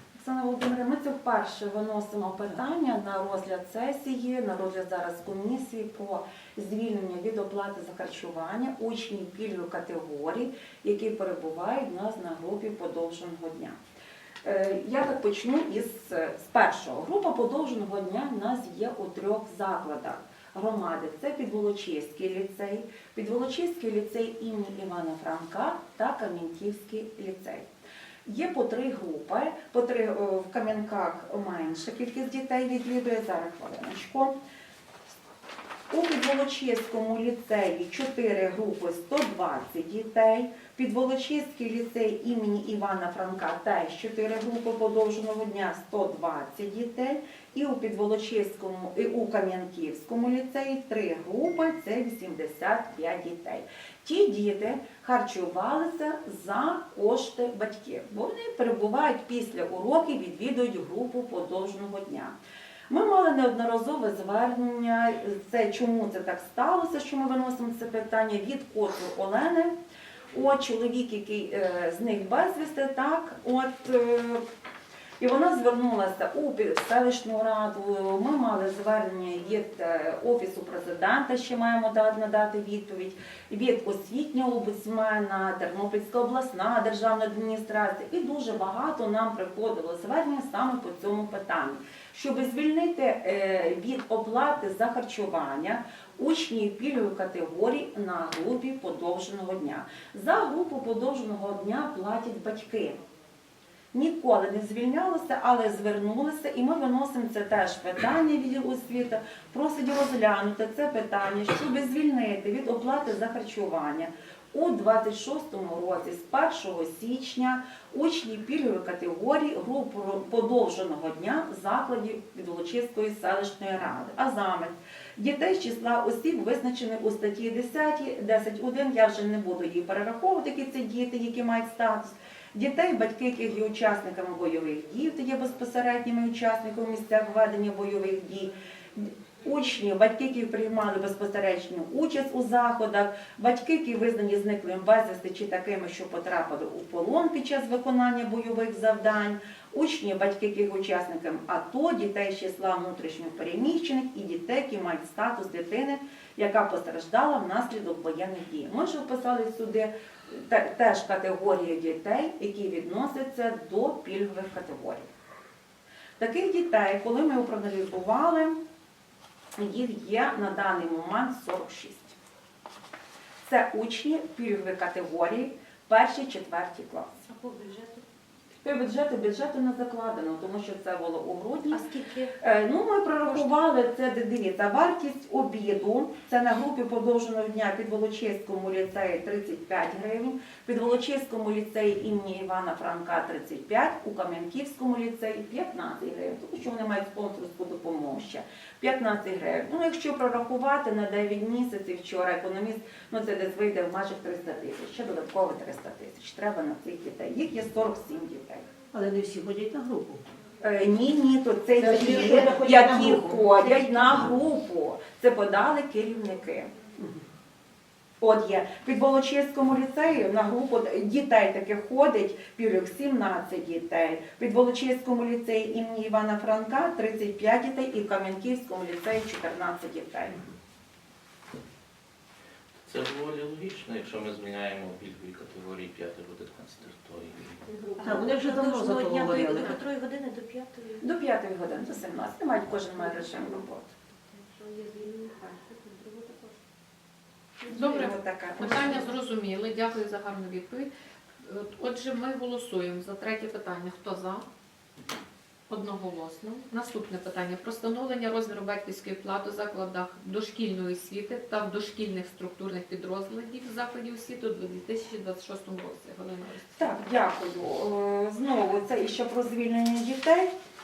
Оксана Володимирівна, ми це вперше виносимо питання на розгляд сесії, на розгляд зараз комісії про звільнення від оплати за харчування учнів пільгових категорій, які перебувають у нас на групі подовженого дня. Е, Я так почну із е, з першого. Група подовженого дня в нас є у трьох закладах громади. Це Підволочиський ліцей, Підволочиський ліцей імені Івана Франка та Кам'янківський ліцей. Є по три групи, по три в Кам'янках менша кількість дітей відвідує. Зараз хвилиночку. У Підволочиському ліцеї 4 групи 120 дітей. Підволочиський ліцей імені Івана Франка теж 4 групи подовженого дня 120 дітей. І у Підволочиському, і у Кам'янківському ліцеї 3 групи це 85 дітей. Ті діти харчувалися за кошти батьків, вони перебувають після уроків, відвідують групу подовженого дня. Ми мали неодноразове звернення, це чому це так сталося, що ми виносимо це питання від коту Олени. От чоловік, який е, з них безвісти, так, от е, і вона звернулася у селищну раду. Ми мали звернення від е, офісу президента, ще маємо дати надати відповідь, від освітнього омбудсмена, Тернопільська обласна державна адміністрація. І дуже багато нам приходило звернення саме по цьому питанню, щоб звільнити е, від оплати за харчування учнів пільгової категорії на групі подовженого дня. За групу подовженого дня платять батьки. Ніколи не звільнялося, але звернулися, і ми виносимо це теж питання відділ освіти. Просить розглянути це питання, щоб звільнити від оплати за харчування. У 26-му році, з 1 січня, учні пільгової категорії групи подовженого дня закладів Підволочиської селищної ради. А замість дітей з числа осіб, визначених у статті 10, 10.1, я вже не буду її перераховувати, які це діти, які мають статус. Дітей, батьки, яких є учасниками бойових дій, то є безпосередніми учасниками місця ведення бойових дій. Учні, батьки, які приймали безпосередню участь у заходах, батьки, які визнані зниклим безвісти чи такими, що потрапили у полон під час виконання бойових завдань, учні, батьки, які є учасниками АТО, дітей з числа внутрішньо переміщених і дітей, які мають статус дитини, яка постраждала внаслідок воєнних дій. Ми ж вписали сюди теж категорію дітей, які відносяться до пільгових категорій. Таких дітей, коли ми проаналізували, їх є на даний момент 46. Це учні пільгової категорії, перші, четверті класи. А по бюджету? По бюджету бюджету не закладено, тому що це було у грудні. А скільки? Е, Ну, ми прорахували це, дивіться, вартість обіду, це на групі подовженого дня під Волочиському ліцеї 35 гривень, під Волочиському ліцеї імені Івана Франка 35, у Кам'янківському ліцеї 15 гривень, тому що вони мають спонсорську допомогу ще. 15 гривень. Ну, якщо прорахувати на 9 місяців вчора економіст, ну це десь вийде в майже 300 тисяч, ще додатково 300 тисяч. Треба на цих дітей. Їх є 47 дітей. Але не всі ходять на групу. Е, Ні, ні, то це Це ті, які ходять на групу. Це подали керівники. От є. Під Волочиському ліцеї на групу дітей таких ходить пірюк 17 дітей. Під Волочиському ліцеї імені Івана Франка 35 дітей і в Кам'янківському ліцеї 14 дітей. Це доволі логічно, якщо ми зміняємо пільгові категорії 5 до 11, то і Так, вони вже давно за Кожного то дня до говорили. до котрої години до п'ятої. До 5 години, до 17. Мають кожен має режим роботи. Якщо є звільнені перше, то друге також. Добре. Така. Питання зрозуміли. Дякую за гарну відповідь. Отже, ми голосуємо за третє питання. Хто за? Одноголосно. Наступне питання про встановлення розміру батьківської плати у закладах дошкільної освіти та в дошкільних структурних підрозділів закладів освіти у 2026 році. Галина Орестівна. Так, дякую. Е, Знову це іще про звільнення дітей.